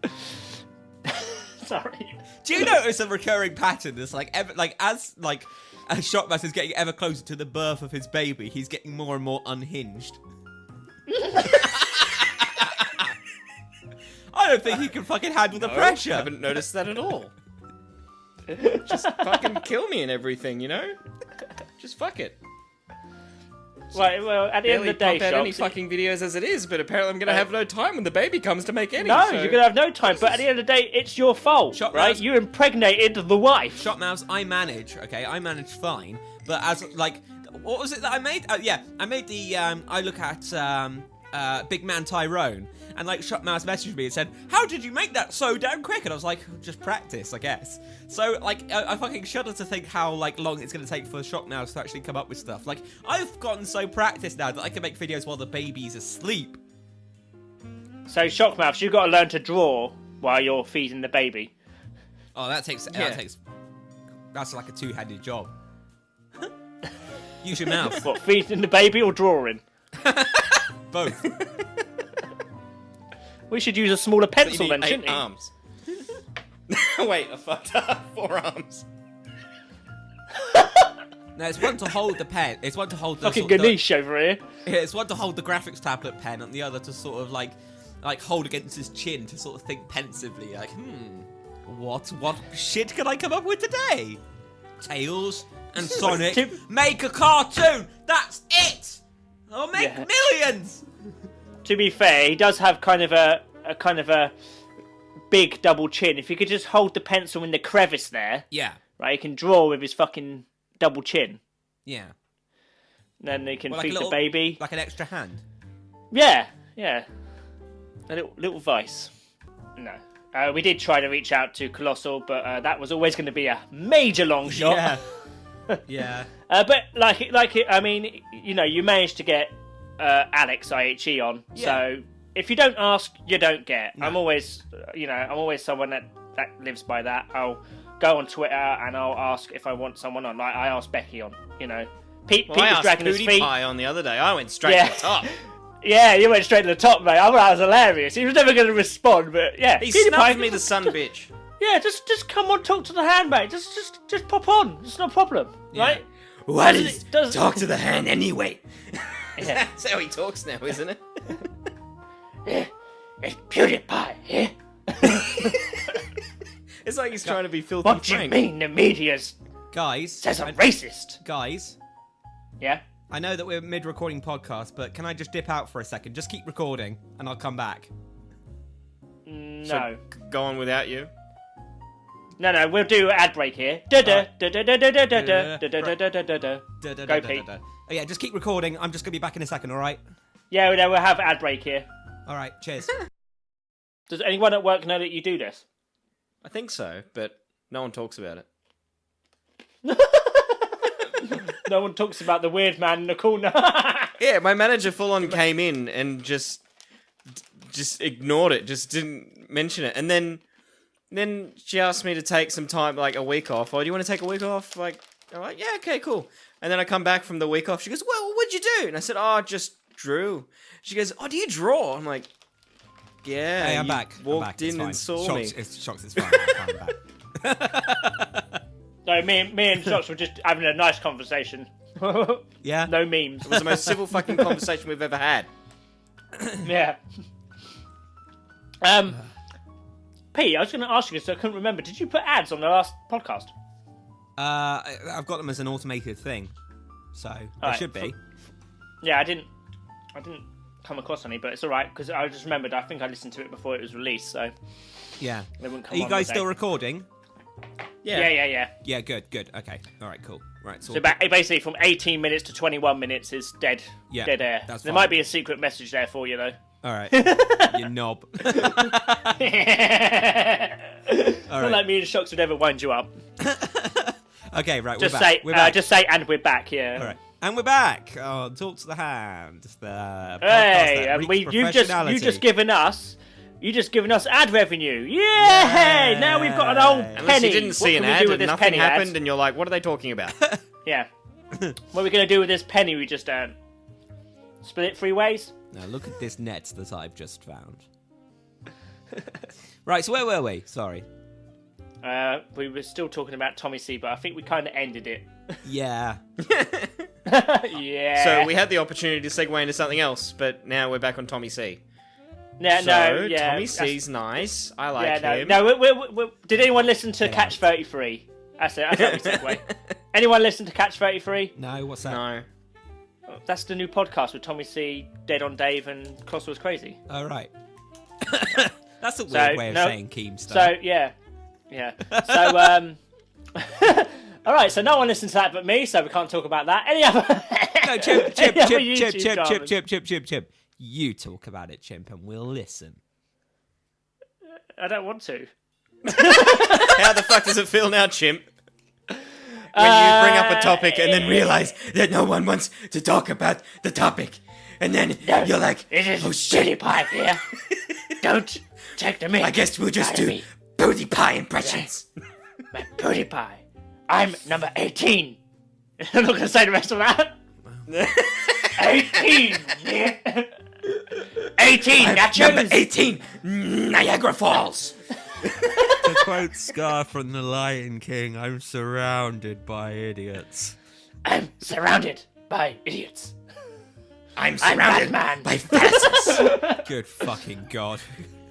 Sorry. Do you notice a recurring pattern? That's like ever, like as like as Shockmaster is getting ever closer to the birth of his baby, he's getting more and more unhinged. I don't think he can fucking handle the pressure. Oh, I haven't noticed that at all. Just fucking kill me and everything, you know? Just fuck it. Right, well, at the end of the Barely day, pump out any Shops, fucking videos as it is, but apparently I'm gonna have no time when the baby comes to make any. No, so- you're gonna have no time. But at the end of the day, it's your fault, Shot right? rounds. You impregnated the wife. Shot mouse, I manage. Okay, I manage fine. Oh, But as like, what was it that I made? Uh, yeah, I made the. Um, I look at um, uh, Big Man Tyrone, and like Shut Mouse messaged me and said, "How did you make that so damn quick?" And I was like, "Just practice, I guess." So like, I, I fucking shudder to think how like long it's gonna take for Shut Mouse to actually come up with stuff. Like, I've gotten so practiced now that I can make videos while the baby's asleep. So, Shockmouth, you've got to learn to draw while you're feeding the baby. Oh, that takes Yeah. that takes that's like a two-handed job. Use your mouth, What, feeding the baby or drawing? both. We should use a smaller You pencil need then, eight shouldn't we? arms. Wait, I fucked up. Four arms. No, it's one to hold the pen. It's one to hold the Fucking sort of- the- Ganesh over here. Yeah, it's one to hold the graphics tablet pen and the other to sort of like like hold against his chin to sort of think pensively, like, hmm, what what shit can I come up with today? Tails and Sonic Tim- make a cartoon! That's it! I'll make Yeah. millions! To be fair, he does have kind of a, a kind of a big double chin. If he could just hold the pencil in the crevice there, Yeah, right, he can draw with his fucking double chin. yeah. Then he can Well, feed the baby. Like an extra hand. Yeah, yeah. A little, little vice. No. Uh, we did try to reach out to Colossal, but uh, that was always going to be a major long shot. Yeah. yeah. Uh, but like, it- like, it- I mean, you know, you managed to get uh, Alex IHE on, so if you don't ask, you don't get. I'm always, uh, you know, I'm always someone that that lives by that. I'll go on Twitter and I'll ask if I want someone on. Like I asked Becky on, you know, Pete, Well, Pete I was asked dragging his feet. PewDiePie on the other day. I went straight Yeah. to the top. Yeah, you went straight to the top, mate. I thought that was hilarious. He was never going to respond, but yeah, He PewDiePie- snubbed me, the son bitch. Yeah, just just come on, talk to the hand, mate. Just just just pop on. It's no problem, right? What Doesn't is? it- doesn't- Talk to the hand anyway. Yeah. That's how he talks now, isn't it? It's PewDiePie. Yeah? It's like he's trying to be filthy What do you Frank. mean the media says Guys. I'm I- racist? guys. Yeah. I know that we're mid-recording podcast, but can I just dip out for a second? Just keep recording, and I'll come back. No. Go on without you. no, no. We'll do an ad break here. Da da Alright. da da da da da da Da-da. da da da da Da, da. da, Go, da, da, Pete. da, da. Oh, yeah, just keep recording. I'm just gonna be back in a second. All right. Yeah, no, we'll have an ad break here. All right. Cheers. Does anyone at work know that you do this? I think so, but no one talks about it. No one talks about the weird man in the corner. Yeah, my manager full on came in and just just ignored it, just didn't mention it. And then then she asked me to take some time, like a week off. Oh, do you want to take a week off? Like, I'm like, yeah, okay, cool. And then I come back from the week off. She goes, well, what'd you do? And I said, oh, I just drew. She goes, oh, do you draw? I'm like, yeah. Hey, I'm you back. I'm Walked back. It's in fine. and saw shocks, me. It's, shocks. It's fine. I'm fine, I'm back. no, me, and me and Shots were just having a nice conversation. no Yeah. memes. It was the most civil fucking conversation we've ever had. Yeah. Um, Pete, I was going to ask you because I couldn't remember. Did you put ads on the last podcast? Uh, I, I've got them as an automated thing, so they right. should be. Yeah, I didn't. I didn't come across any, but it's all right because I just remembered. I think I listened to it before it was released, so Yeah. they wouldn't Are come. you on guys that still day. recording? yeah, yeah, yeah. Yeah. Good. Good. Okay. All right. Cool. Right. So. So ba- basically, from 18 minutes to 21 minutes is dead. Yeah, dead air. that's there fine. might be a secret message there for you though. All right. you knob. All Not right. like me and Shocks would ever wind you up. Okay. Right. Just we're back. say, We're uh, back. just say, and we're back. Yeah. All right. And we're back on Talk to the Hand, the podcast Hey, that and we, reeks you've just you professionality. just given us you just given us ad revenue. Yay! Now we've got an old Yay. penny. Unless you didn't what see an can we ad do with and this nothing penny, lads? happened, and you're like, what are they talking about? Yeah. what are we gonna do with this penny we just earned? Split it three ways. Now look at this net that I've just found. right, so where were we? Sorry. Uh, we were still talking about Tommy C, but I think we kind of ended it. Yeah. yeah. So we had the opportunity to segue into something else, but now we're back on Tommy C. no, so no, yeah, Tommy that's- C's nice. I Yeah, like no, him. no. we we we did anyone listen to Catch Thirty Three? That's it. That's how we segue. anyone listen to Catch Thirty Three? No, what's that? No. That's the new podcast with Tommy C, Dead on Dave, and Cross was crazy. All Oh, right. That's a weird way of no. saying Keemstar. So yeah, yeah. So um, all right. So no one listened to that but me, so we can't talk about that. Any other? no, chip, chip, any other chip, chip, YouTube chip, chip, dramas? chip, chip, chip, chip. You talk about it, chimp, and we'll listen. I don't want to. How the fuck does it feel now, chimp? When you bring Uh, up a topic and then realize that no one wants to talk about the topic, and then you're like, It is "Oh shitty shit, pipe here. don't take the meat. I guess we'll just out of do me. booty pie impressions." my booty pie. I'm number 18. I'm not gonna say the rest of that. 18. yeah. 18 Number nachos. 18, Niagara Falls. To quote Scar from The Lion King, I'm surrounded by idiots. I'm surrounded by idiots. I'm I'm surrounded Batman. by fascists. Good fucking god.